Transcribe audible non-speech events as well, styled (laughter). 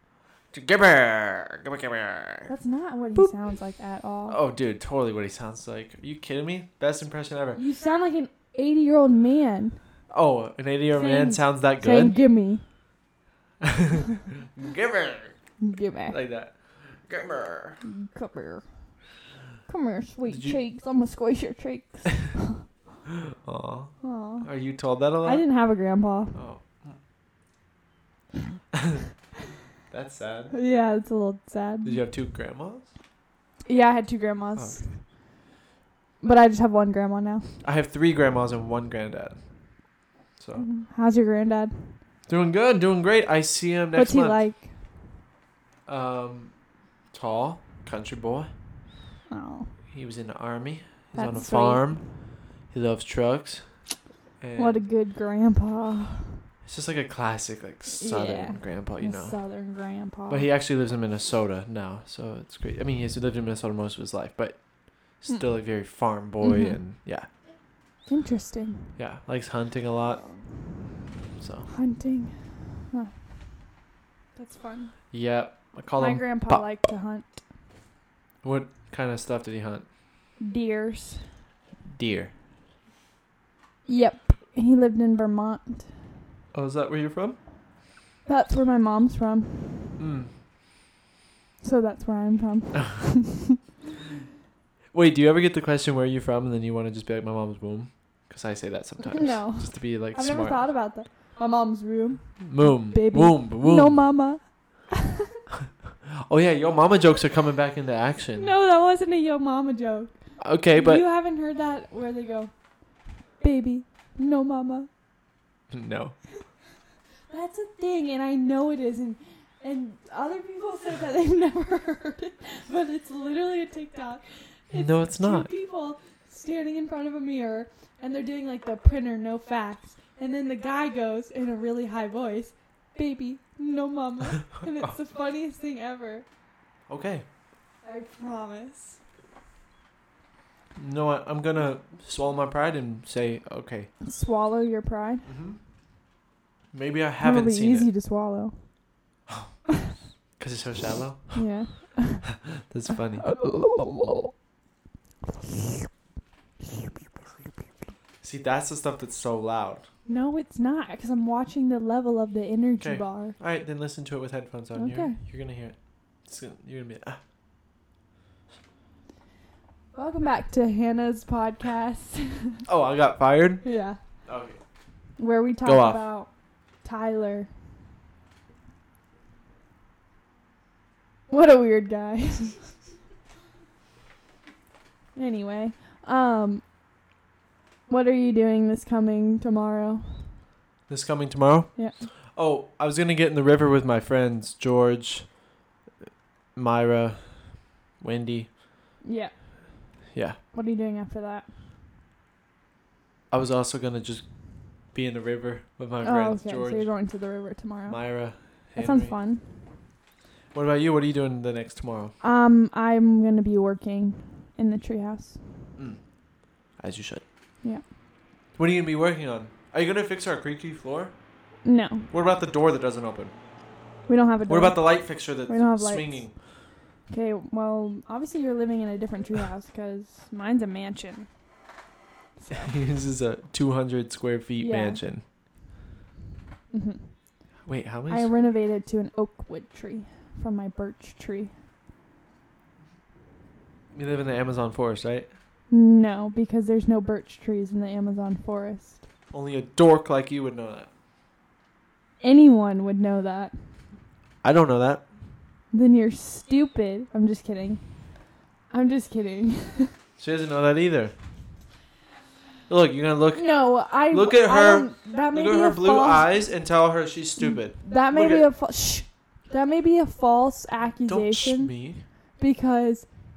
Gibber, Gibber, Gibber. That's not what he Boop. sounds like at all. Oh, dude, totally what he sounds like. Are you kidding me? Best impression ever. You sound like an 80 year old man Oh, an 80 year man Saying- sounds that saying, good? Gimme. Gibber. Gimme. Like that. Gibber. Come here. Come here, sweet Did you- cheeks. I'm gonna squeeze (laughs) your cheeks. Aw. Aw. Are you told that a lot? I didn't have a grandpa. Oh. (laughs) That's sad. Yeah, it's a little sad. Did you Oh, have two grandmas? Yeah, I had two grandmas. But I just have one grandma now. I have three grandmas and one granddad. Mm-hmm. So How's your granddad? doing good, doing great. I see him next What's he month. like? Um, tall, country boy. Oh. He was in the army. He's on a That's sweet. farm. He loves trucks. And What a good grandpa. it's just like a classic, like southern Yeah. grandpa, A you know. Southern grandpa. But he actually lives in Minnesota now, so it's great. I mean, he's lived in Minnesota most of his life, but Hmm. still a very farm boy, Mhm. and yeah, Interesting. yeah, likes hunting a lot. So Hunting. Huh. That's fun. yeah, I call My him. grandpa Pop. liked to hunt what kind of stuff did he hunt? deers. Deer. Yep. And he lived in Vermont. Oh, is that where you're from? That's where my mom's from. Mm. So that's where I'm from. Wait, do you ever get the question where are you from, and then you want to just be like my mom's womb? Because I say that sometimes. No. Just to be like I've smart. never thought about that. My mom's room. Moom. Baby. Womb. Womb. No mama. oh yeah, yo mama jokes are coming back into action. No, that wasn't a yo mama joke. Okay, but you haven't heard that where they go, baby, no mama. no. That's a thing, and I know it is, and and other people say that they've (laughs) never heard it, but it's literally a TikTok. No, it's not. Two people standing in front of a mirror, and they're doing like the printer no facts, and then the guy goes in a really high voice, "Baby, no (laughs) mama," and it's the funniest thing ever. Okay. I promise. You know what? I'm gonna swallow my pride and say okay. Swallow your pride. Mm-hmm. Maybe I haven't Probably seen it. 'Cause easy it to swallow. because it's so shallow. (laughs) Yeah. That's funny. Oh. See, that's the stuff that's so loud. No, it's not, because I'm watching the level of the energy Okay. bar. All right, then listen to it with headphones on. You're, Okay. you're gonna hear it. It's gonna, you're gonna be ah. Welcome back to Hannah's podcast. (laughs) Oh, I got fired. yeah, Okay. where we talk Go off. about Tyler. What a weird guy. (laughs) anyway, um, what are you doing this coming tomorrow? This coming tomorrow? Yeah. Oh, I was gonna get in the river with my friends George, Myra, Wendy. Yeah. Yeah. What are you doing after that? I was also gonna just be in the river with my oh, friends okay. George, So you're going to the river tomorrow. Myra. that sounds Henry. fun. What about you? What are you doing the next tomorrow? Um, I'm gonna be working in the treehouse. Mm. As you should. Yeah. What are you gonna be working on? Are you gonna fix our creaky floor? No, What about the door that doesn't open? we don't have a door. What about the light fixture that's We don't have lights. swinging? Okay, well, obviously you're living in a different treehouse because mine's a mansion. (laughs) this is a 200 square feet Yeah. mansion. hmm Wait, how many? I renovated to an oak wood tree from my birch tree. you live in the Amazon forest, right? No, because there's no birch trees in the Amazon forest. Only a dork like you would know that. Anyone would know that. I don't know that. Then you're stupid. I'm just kidding. I'm just kidding. She doesn't know that either. Look, you're gonna look No, I Look at I her- don't- That may look at be her a blue false, eyes and tell her she's stupid. That may Look be at- a fa- shh. That may be a false Don't sh- accusation me. because